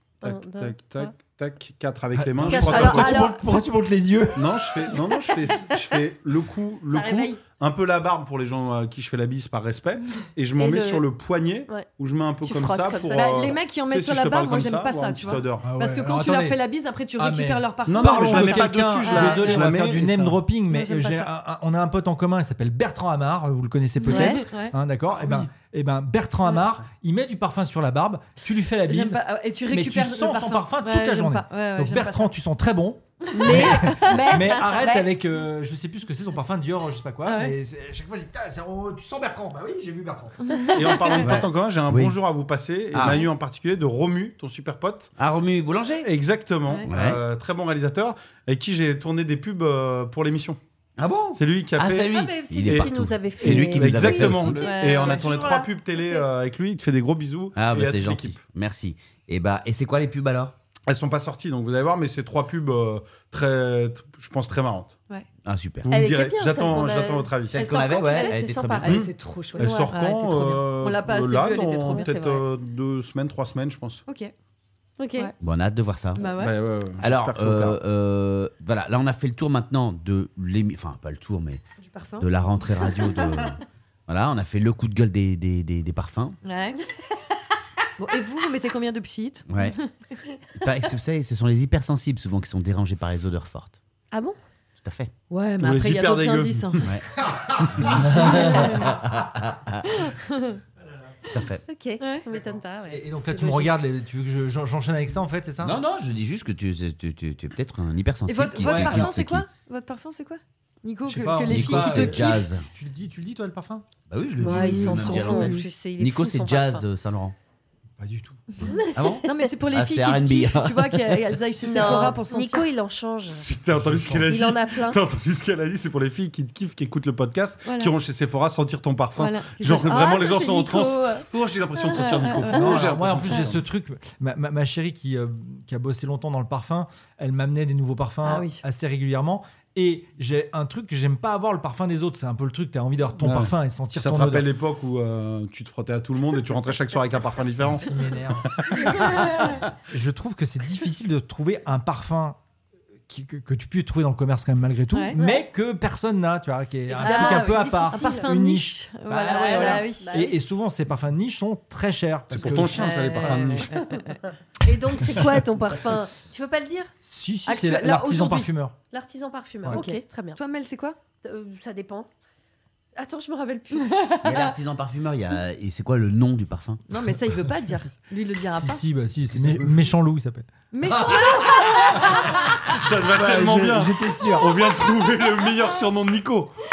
Un, Tac, deux, tac, trois. tac, tac. 4 avec les mains. Ah, Je quatre. crois que- Alors, pourquoi, tu alors- montes, pourquoi tu montes les yeux Non, je fais, non, non, je fais, je fais le cou, le Ça cou, réveille. un peu la barbe pour les gens à qui je fais la bise par respect, et je m'en Et mets le- sur le poignet Ouais. où je mets un peu Tu comme frottes ça comme pour. ça. Bah, euh, les mecs qui en tu mettent sais, sur si la je te parle barbe, moi comme j'aime ça, pas avoir ça, une tu petite vois. odeur. Ah Parce que ouais, quand alors tu leur attendez. fais la bise, après tu Ah, récupères mais- leur parfum. Non, non, mais Parlons je la de mets pas quelqu'un. dessus, je la- Désolé, je on la va faire mets du et ça- name dropping, mais j'aime pas j'ai ça. un- un- on a un pote en commun, il s'appelle Bertrand Amar, vous le connaissez peut-être. Ouais, ouais. Hein, D'accord et, ben, et ben Bertrand Amar, il met du parfum sur la barbe, tu lui fais la J'aime bise. pas. ah, Et tu Mais récupères tu le sens son parfum toute la j'aime journée. pas. Ouais, ouais, Donc j'aime pas Bertrand, tu sens très bon, ça. mais, mais arrête Ouais. Ah avec, euh, je sais plus ce que c'est son parfum Dior, je sais pas quoi. Ouais. mais c'est- à chaque fois, je dis, Putain, c'est- oh, tu sens Bertrand Bah oui, j'ai vu Bertrand. Et en parlant de Ouais. potes en commun, j'ai un Oui. bonjour à vous passer, et Ah. Manu en particulier, de Romu, ton super pote. Ah, Romu Boulanger Exactement, Ouais. Euh, très bon réalisateur, avec qui j'ai tourné des pubs euh, pour l'émission. Ah bon C'est lui qui a Ah, fait. c'est lui. Ah, mais c'est Il lui est qui partout. nous avait fait- C'est lui qui nous avait fait Exactement. aussi. Le- Ouais, et on ouais, a tourné toujours trois là. pubs télé euh, avec lui. Il te fait des gros bisous. Ah Et bah à c'est toute gentil, l'équipe. merci. Et bah et c'est quoi les pubs alors Elles sont pas sorties, donc vous allez voir, mais c'est trois pubs euh, très, t- je pense, très marrantes. Ah super. Vous Elle me était direz. bien, celle J'attends, qu'on a- j'attends votre avis. Celle Elle qu'on sort avait, quand, ouais, tu sais, elle c'est était très sympa. bien. Elle était trop chouette. Elle Ouais, sort ouais, elle était quand trop bien. euh, On l'a pas assez là, vue, elle était trop dans bien, Peut-être c'est vrai. euh, deux semaines, trois semaines, je pense. Ok. ok Ouais. Bon, on a hâte de voir ça. Bah ouais. Bah, ouais, ouais, Alors, j'espère que ça vous plaira. euh, euh, voilà, là on a fait le tour maintenant de l'émission, enfin pas le tour, mais Du parfum. de la rentrée radio. De... voilà, on a fait le coup de gueule des, des, des, des parfums. Ouais. Bon, et vous, vous mettez combien de pchit Ouais. Enfin, vous savez, ce sont les hypersensibles souvent qui sont dérangés par les odeurs fortes. ah bon Tout à fait. Ouais, mais Ou les après, il y a hyper d'autres dégueux. indices. hein. Ouais. Tout à fait. ok ça m'étonne pas ouais. Et, et donc C'est là, tu me logique. regardes, les- tu veux que je- j'en- j'enchaîne avec ça en fait, c'est ça Non, non, je dis juste que tu, tu, tu- tu es peut-être un Et hypersensible. votre, qui- votre qui- parfum, qui- c'est qui- quoi Votre parfum, c'est quoi Nico, Je sais que, pas, que on les dit filles pas, qui te c'est kiffent. jazz. Tu le dis, tu le dis toi le parfum Bah oui, je le dis. ouais, il je s'en viens de fout dire en fait. en plus, il est Nico, fou, c'est son jazz parfum. de Saint-Laurent. Pas du tout. Ah bon Non, mais c'est pour les Ah, c'est filles qui te R&B. kiffent, tu vois, qu'elles aillent chez Sephora pour sentir. Nico, il en change. T'as entendu ce qu'elle a dit Il en a plein. T'as entendu ce qu'elle a dit C'est pour les filles qui te kiffent, qui écoutent le podcast, Voilà. qui vont chez Sephora sentir ton parfum. Voilà. Genre, Ah, vraiment, ça, les gens c'est sont en Nico. transe. Oh, j'ai l'impression de sentir Nico. Non, Oh, j'ai alors, moi, en l'impression plus, de j'ai ce sentir- truc. Ma, ma- ma chérie qui, euh, qui a bossé longtemps dans le parfum, elle m'amenait des nouveaux parfums Ah oui. assez régulièrement. Et j'ai un truc que j'aime pas avoir le parfum des autres. C'est un peu le truc, t'as envie d'avoir ton Ouais. parfum et de sentir Ça te ton rappelle odeur. l'époque où euh, tu te frottais à tout le monde et tu rentrais chaque soir avec un parfum différent Il m'énerve. Je trouve que c'est difficile de trouver un parfum qui- que, que tu peux trouver dans le commerce quand même malgré tout, Ouais. mais que personne n'a, tu vois, qui est un Ah, truc un c'est peu à difficile. part. Un parfum Une niche. Voilà, Bah, ouais, voilà. bah oui. Bah, oui. Et, et souvent, ces parfums de niche sont très chers. C'est parce pour que- ton chien, ça, les Ouais, parfums de ouais, niche. ouais, ouais. Et donc, c'est quoi ton parfum Tu veux pas le dire Si, si, c'est Actuel- là, l'artisan aujourd'hui. parfumeur. L'artisan parfumeur. Ouais. ok, très bien. Toi, Mel, c'est quoi Euh, ça dépend. Attends, je me rappelle plus. Mais l'artisan parfumeur, il y a... et c'est quoi le nom du parfum Non, mais ça, il veut pas dire. Lui, il le dira Si, pas. si, bah, si, c'est Ça mé- me- méchant loup, il s'appelle. Méchant. Ça te va tellement j'ai- bien. J'étais sûr. On vient de trouver le meilleur surnom de Nico.